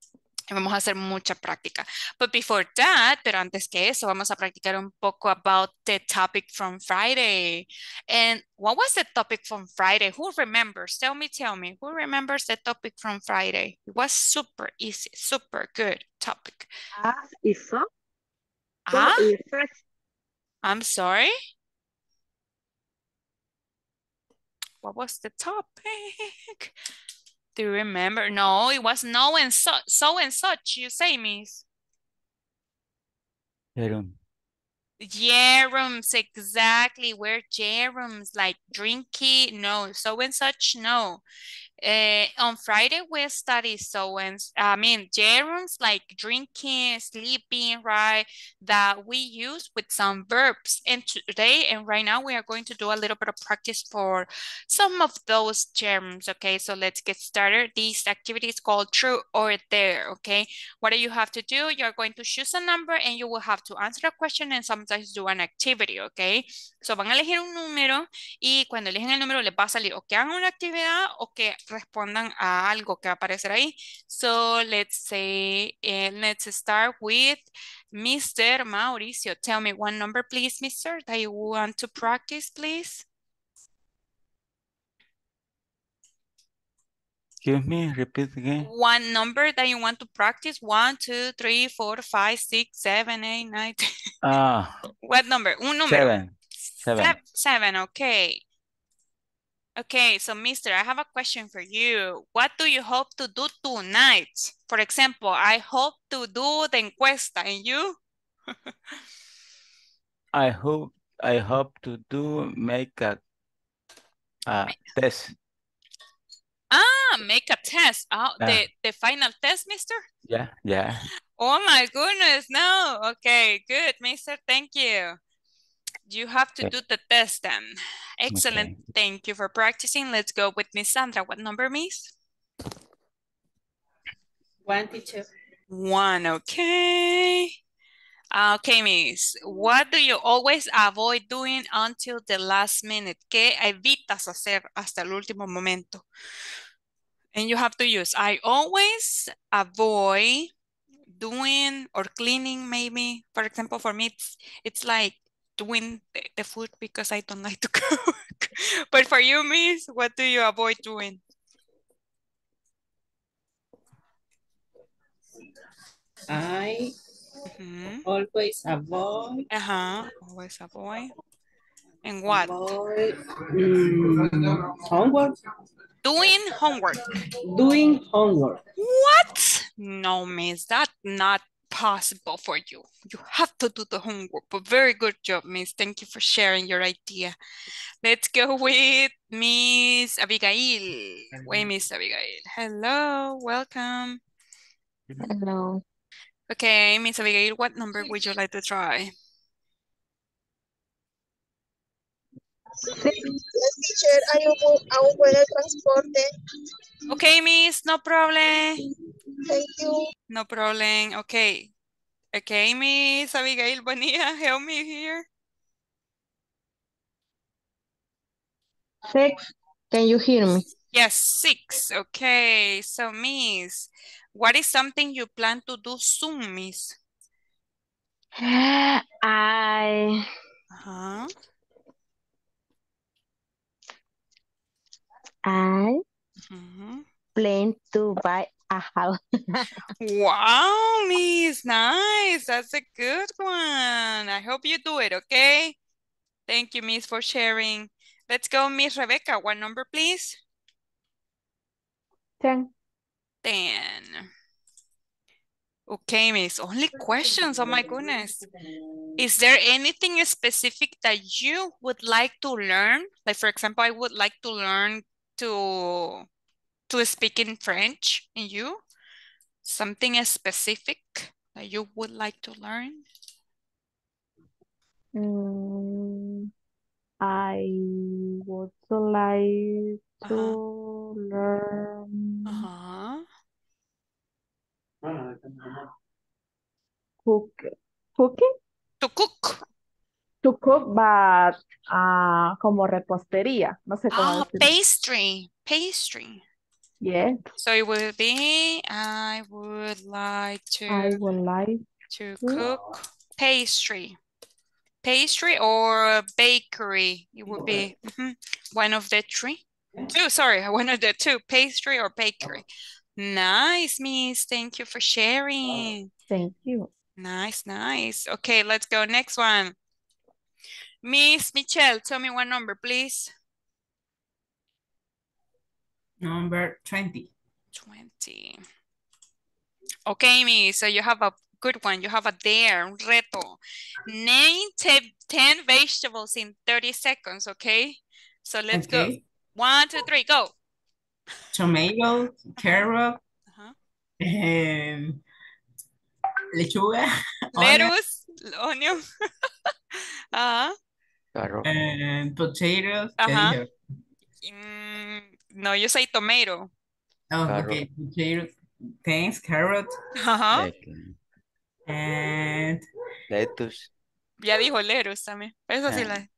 Vamos a hacer mucha práctica. But before that, pero antes que eso, vamos a practicar un poco about the topic from Friday. And what was the topic from Friday? Who remembers? Tell me, tell me. Who remembers the topic from Friday? It was super easy, super good topic. Ah, ¿Hizo? Ah. I'm sorry. What was the topic? Do you remember? No, it was no and so, so and such, you say, miss. Pero, Germs, exactly. We're germs, like drinky, no. So and such, no. Uh, on Friday, we study so and, I mean, gerunds like drinking, sleeping, right? That we use with some verbs. And today and right now, we are going to do a little bit of practice for some of those gerunds. okay? So let's get started. This activity is called true or dare, okay? What do you have to do? You're going to choose a number and you will have to answer a question and sometimes do an activity, okay? So van a elegir un número y cuando eligen el número les va a salir o que hagan una actividad o que respondan a algo que va a aparecer ahí. So let's say, uh, let's start with Mr. Mauricio. Tell me one number, please, Mr. that you want to practice, please. excuse me, repeat again. One number that you want to practice. One, two, three, four, five, six, seven, eight, nine. Ah, What number? Un número. seven, seven. Sev- Seven, okay. Okay, so mister, I have a question for you. What do you hope to do tonight? For example, I hope to do the encuesta, and you? I hope, I hope to do make a, a test. Ah, make a test. Oh, the, the final test, mister? Yeah, yeah. Oh my goodness, no. Okay, good, mister, thank you. You have to do the test then. Excellent, Okay. thank you for practicing. Let's go with Miss Sandra. What number, miss? One teacher. One, okay. Okay, Miss. What do you always avoid doing until the last minute? ¿Qué evitas hacer hasta el último momento? And you have to use, I always avoid doing or cleaning maybe. For example, for me, it's, it's like doing the, the food because I don't like to cook. But for you, Miss, what do you avoid doing? I Mhm. always avoid. Uh-huh, always avoid. And what? avoid, mm, homework. Doing homework. Doing homework. What? No, miss, that's not possible for you. You have to do the homework, but very good job, miss. Thank you for sharing your idea. Let's go with Miss Abigail. Wait, Miss Abigail. Hello, welcome. Hello. Okay, Miss Abigail, what number would you like to try? teacher, hay un, bu- a un buen transporte. Okay, Miss, no problem. Thank you. No problem. Okay. Okay, Miss Abigail Bonilla, help me here. Six. Can you hear me? Yes, six. Okay, so Miss, what is something you plan to do soon, Miss? I Uh-huh. I mhm. plan to buy a house. Wow, Miss, nice. That's a good one. I hope you do it, okay? Thank you, Miss, for sharing. Let's go, Miss Rebecca. One number, please? 10. 10. Okay, Miss. Only questions. Oh, my goodness. Is there anything specific that you would like to learn? Like, for example, I would like to learn to to speak in French. And you? Something specific that you would like to learn? Mm, I would like to learn Uh-huh. cook, cooking, To cook. to cook, but ah, como repostería. No sé cómo Ah, decirlo. pastry. Pastry. Yeah, So it would be, I would like to. I would like to cook pastry. Pastry or bakery. It would be mhm, one of the three. Two, sorry, one of the two, pastry or bakery. Nice, Miss. Thank you for sharing. Thank you. Nice, nice. Okay, let's go. Next one. Miss Michelle, tell me one number, please. Number 20. 20. Okay, Miss, so you have a good one. You have a dare, un reto. Name te- 10 vegetables in 30 seconds, okay? So let's go. Okay. One, two, three, go. Tomato, carrot, Ajá. em, lechuga, Lettuce, onion. Ajá. Carro. and potatoes. ¿Qué Ajá. dije? Mm, no, yo soy tomato. Oh, Carrot. okay. Thanks, carrot, Ajá. Bacon. and Lettuce. Ya dijo lettuce también. Eso sí Ah. la.